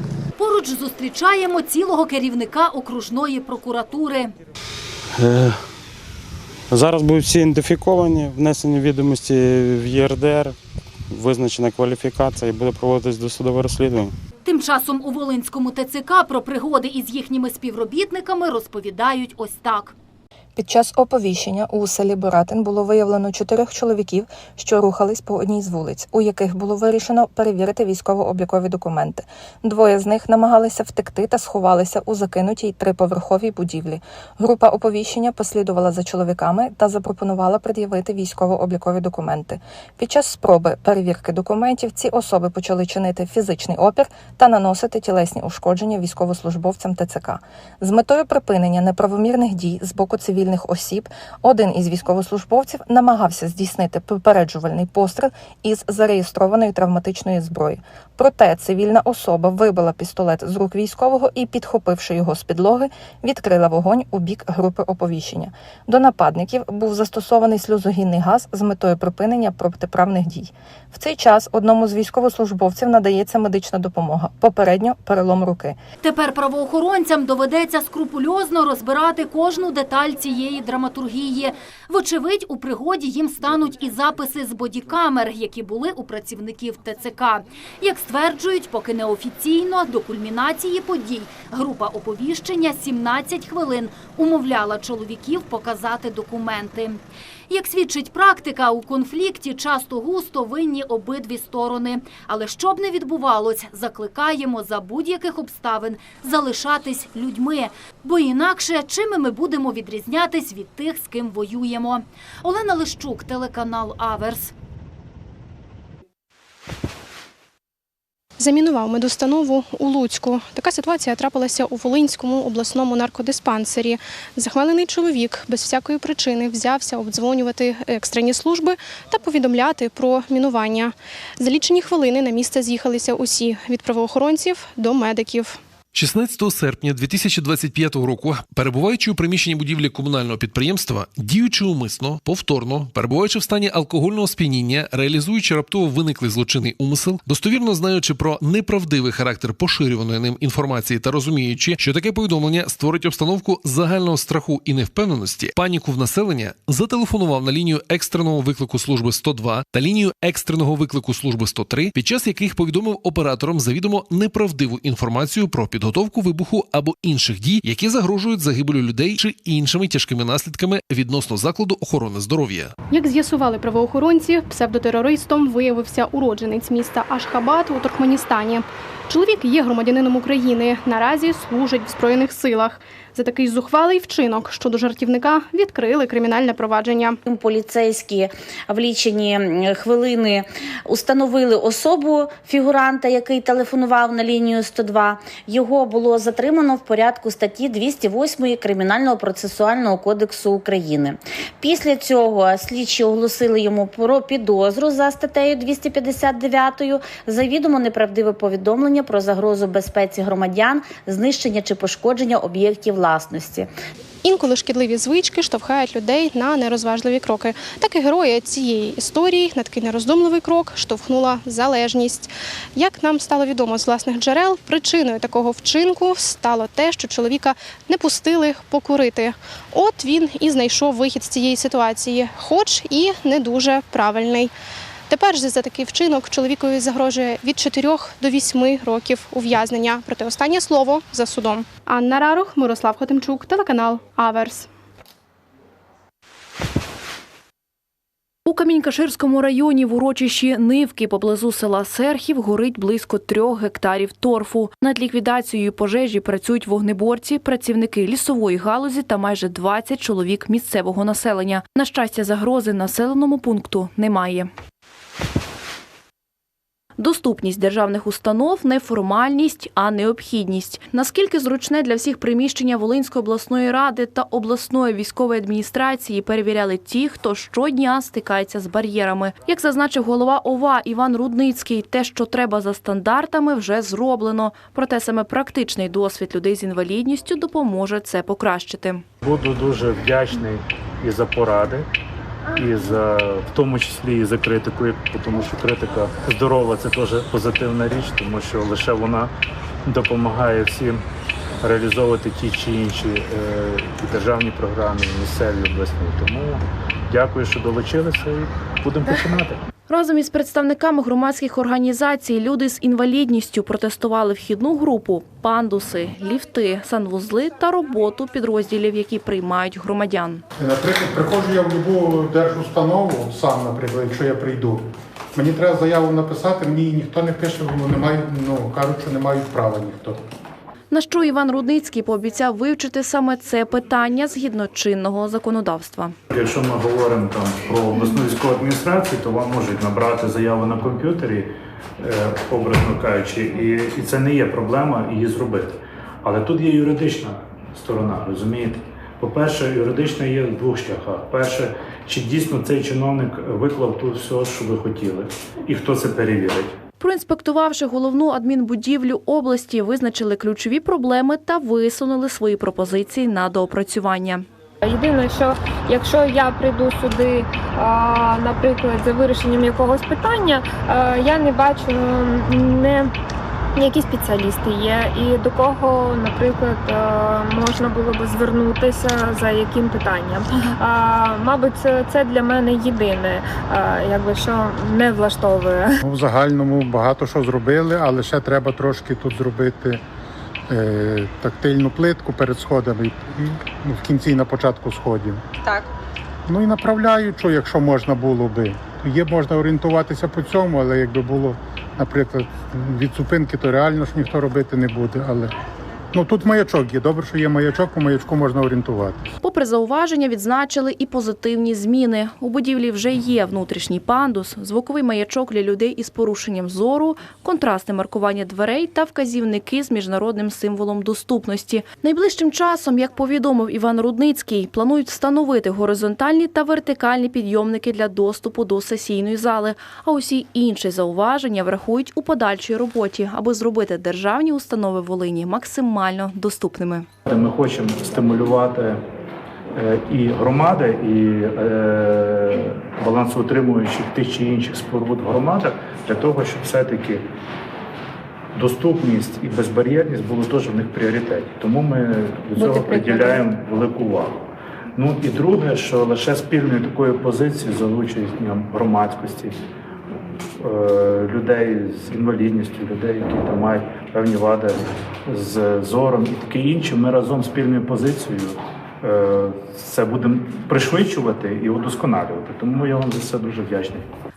Поруч зустрічаємо цілого керівника окружної прокуратури. Е, Зараз будуть всі ідентифіковані, внесені відомості в ЄРДР, визначена кваліфікація і буде проводитись досудове розслідування. Тим часом у Волинському ТЦК про пригоди із їхніми співробітниками розповідають ось так. Під час оповіщення у селі Боратин було виявлено чотирьох чоловіків, що рухались по одній з вулиць, у яких було вирішено перевірити військово-облікові документи. Двоє з них намагалися втекти та сховалися у закинутій триповерховій будівлі. Група оповіщення послідувала за чоловіками та запропонувала пред'явити військово-облікові документи. Під час спроби перевірки документів ці особи почали чинити фізичний опір та наносити тілесні ушкодження військовослужбовцям ТЦК. З метою припинення неправомірних дій з боку цивільних осіб один із військовослужбовців намагався здійснити попереджувальний постріл із зареєстрованої травматичної зброї. Проте цивільна особа вибила пістолет з рук військового і, підхопивши його з підлоги, відкрила вогонь у бік групи оповіщення. До нападників був застосований сльозогінний газ з метою припинення протиправних дій. В цей час одному з військовослужбовців надається медична допомога, попередньо перелом руки. Тепер правоохоронцям доведеться скрупульозно розбирати кожну деталь цієї драматургії. Вочевидь, у пригоді їм стануть і записи з бодікамер, які були у працівників ТЦК. Як стверджують, поки неофіційно до кульмінації подій група оповіщення 17 хвилин умовляла чоловіків показати документи. Як свідчить практика, у конфлікті часто густо винні обидві сторони. Але що б не відбувалось, закликаємо за будь-яких обставин залишатись людьми. Бо інакше чим ми будемо відрізнятись від тих, з ким воюємо. Олена Лищук, телеканал Аверс. Замінував медустанову у Луцьку. Така ситуація трапилася у Волинському обласному наркодиспансері. Захвалений чоловік без всякої причини взявся обдзвонювати екстрені служби та повідомляти про мінування. За лічені хвилини на місце з'їхалися усі від правоохоронців до медиків. 16 серпня 2025 року, перебуваючи у приміщенні будівлі комунального підприємства, діючи умисно, повторно, перебуваючи в стані алкогольного сп'яніння, реалізуючи раптово виниклий злочинний умисел, достовірно знаючи про неправдивий характер поширюваної ним інформації та розуміючи, що таке повідомлення створить обстановку загального страху і невпевненості, паніку в населення, зателефонував на лінію екстреного виклику служби 102 та лінію екстреного виклику служби 103, під час яких повідомив операторам завідомо неправдиву інформацію про підготовку підготовку вибуху або інших дій, які загрожують загибелю людей чи іншими тяжкими наслідками відносно закладу охорони здоров'я. Як з'ясували правоохоронці, псевдотерористом виявився уродженець міста Ашхабад у Туркменістані. Чоловік є громадянином України. Наразі служить в збройних силах. За такий зухвалий вчинок щодо жартівника відкрили кримінальне провадження. Поліцейські в лічені хвилини установили особу фігуранта, який телефонував на лінію 102. Його було затримано в порядку статті 208 Кримінального процесуального кодексу України. Після цього слідчі оголосили йому про підозру за статтею 259 завідомо неправдиве повідомлення про загрозу безпеці громадян, знищення чи пошкодження об'єктів власності. Інколи шкідливі звички штовхають людей на нерозважливі кроки. Так і героя цієї історії на такий нероздумливий крок штовхнула залежність. Як нам стало відомо з власних джерел, причиною такого вчинку стало те, що чоловіка не пустили покурити. От він і знайшов вихід з цієї ситуації, хоч і не дуже правильний. Тепер же за такий вчинок чоловікові загрожує від 4 до 8 років ув'язнення. Проте останнє слово за судом. Анна Рарух, Мирослав Хотимчук, телеканал Аверс. У Камінь-Каширському районі в урочищі Нивки поблизу села Серхів горить близько трьох гектарів торфу. Над ліквідацією пожежі працюють вогнеборці, працівники лісової галузі та майже 20 чоловік місцевого населення. На щастя, загрози населеному пункту немає. Доступність державних установ не формальність, а необхідність. Наскільки зручне для всіх приміщення Волинської обласної ради та обласної військової адміністрації перевіряли ті, хто щодня стикається з бар'єрами. Як зазначив голова ОВА Іван Рудницький, те, що треба за стандартами, вже зроблено. Проте саме практичний досвід людей з інвалідністю допоможе це покращити. Буду дуже вдячний і за поради, і за в тому числі і за критику, тому що критика здорова це теж позитивна річ, тому що лише вона допомагає всім реалізовувати ті чи інші е, і державні програми, і місцеві обласні. Тому дякую, що долучилися, і будемо починати. Разом із представниками громадських організацій люди з інвалідністю протестували вхідну групу, пандуси, ліфти, санвузли та роботу підрозділів, які приймають громадян. Наприклад, приходжу я в будь-яку держустанову сам, наприклад, якщо я прийду. Мені треба заяву написати, мені ніхто не пише, бо не мають, ну кажуть, що не мають права ніхто. На що Іван Рудницький пообіцяв вивчити саме це питання згідно чинного законодавства. Якщо ми говоримо там про обласну військову адміністрацію, то вам можуть набрати заяву на комп'ютері, е, образно кажучи, і, це не є проблема її зробити. Але тут є юридична сторона, розумієте? По-перше, юридична є в двох шляхах. Перше, чи дійсно цей чиновник виклав тут все, що ви хотіли, і хто це перевірить. Проінспектувавши головну адмінбудівлю області, визначили ключові проблеми та висунули свої пропозиції на доопрацювання. Єдине, що якщо я прийду сюди, наприклад, за вирішенням якогось питання, я не бачу не які спеціалісти є, і до кого, наприклад, можна було би звернутися за яким питанням. А, Мабуть, це, це для мене єдине, а, якби що не влаштовує. Ну, в загальному багато що зробили, але ще треба трошки тут зробити е, тактильну плитку перед сходами ну, в кінці і на початку сходів. Так. Ну і направляючу, якщо можна було би. Є можна орієнтуватися по цьому, але якби було, наприклад, від зупинки, то реально ж ніхто робити не буде. Але ну тут маячок є. Добре, що є маячок, по маячку можна орієнтуватися. Попри зауваження, відзначили і позитивні зміни. У будівлі вже є внутрішній пандус, звуковий маячок для людей із порушенням зору, контрастне маркування дверей та вказівники з міжнародним символом доступності. Найближчим часом, як повідомив Іван Рудницький, планують встановити горизонтальні та вертикальні підйомники для доступу до сесійної зали. А усі інші зауваження врахують у подальшій роботі, аби зробити державні установи Волині максимально доступними. Ми хочемо стимулювати е, і громади, і е, балансоутримуючих тих чи інших споруд громадах для того, щоб все-таки доступність і безбар'єрність було теж в них пріоритеті. Тому ми до цього приділяємо велику увагу. Ну і друге, що лише спільною такою позицією, залученням громадськості, людей з інвалідністю, людей, які там мають певні вади з зором і таке інше. Ми разом спільною позицією е, це будемо пришвидшувати і удосконалювати. Тому я вам за це дуже вдячний.